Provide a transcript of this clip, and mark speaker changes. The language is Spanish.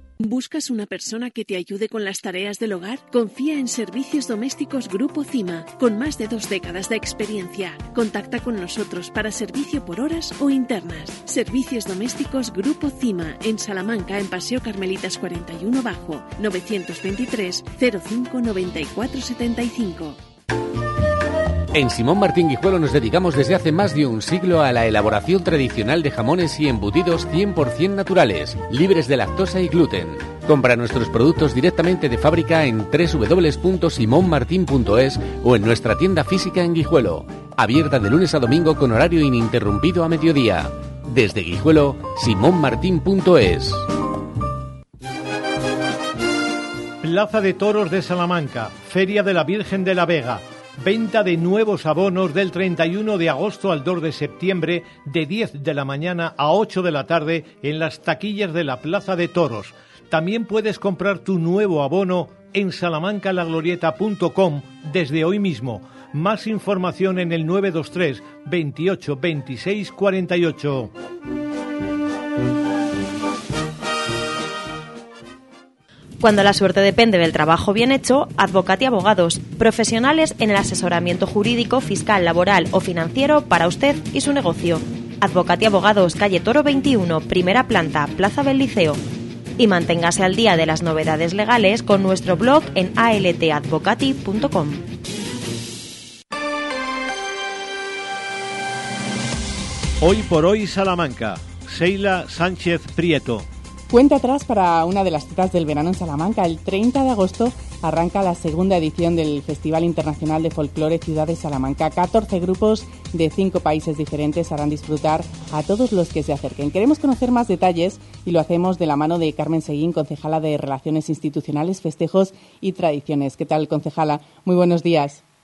Speaker 1: ¿Buscas una persona que te ayude con las tareas del hogar? Confía en Servicios Domésticos Grupo CIMA, con más de dos décadas de experiencia. Contacta con nosotros para servicio por horas o internas. Servicios Domésticos Grupo CIMA, en Salamanca, en Paseo Carmelitas 41 Bajo, 923 05 94 75.
Speaker 2: En Simón Martín Guijuelo nos dedicamos desde hace más de un siglo a la elaboración tradicional de jamones y embutidos 100% naturales, libres de lactosa y gluten. Compra nuestros productos directamente de fábrica en www.simonmartin.es o en nuestra tienda física en Guijuelo, abierta de lunes a domingo con horario ininterrumpido a mediodía. Desde Guijuelo, simonmartin.es.
Speaker 3: Plaza de Toros de Salamanca, Feria de la Virgen de la Vega. Venta de nuevos abonos del 31 de agosto al 2 de septiembre de 10 de la mañana a 8 de la tarde en las taquillas de la Plaza de Toros. También puedes comprar tu nuevo abono en salamancalaglorieta.com desde hoy mismo. Más información en el 923 28 26 48.
Speaker 4: Cuando la suerte depende del trabajo bien hecho, Advocati Abogados, profesionales en el asesoramiento jurídico, fiscal, laboral o financiero para usted y su negocio. Advocati Abogados, calle Toro 21, primera planta, Plaza del Liceo. Y manténgase al día de las novedades legales con nuestro blog en altadvocati.com.
Speaker 3: Hoy por hoy Salamanca. Seila Sánchez Prieto.
Speaker 5: Cuenta atrás para una de las citas del verano en Salamanca. El 30 de agosto arranca la segunda edición del Festival Internacional de Folclore Ciudad de Salamanca. 14 grupos de cinco países diferentes harán disfrutar a todos los que se acerquen. Queremos conocer más detalles y lo hacemos de la mano de Carmen Seguín, concejala de Relaciones Institucionales, Festejos y Tradiciones. ¿Qué tal, concejala? Muy buenos días.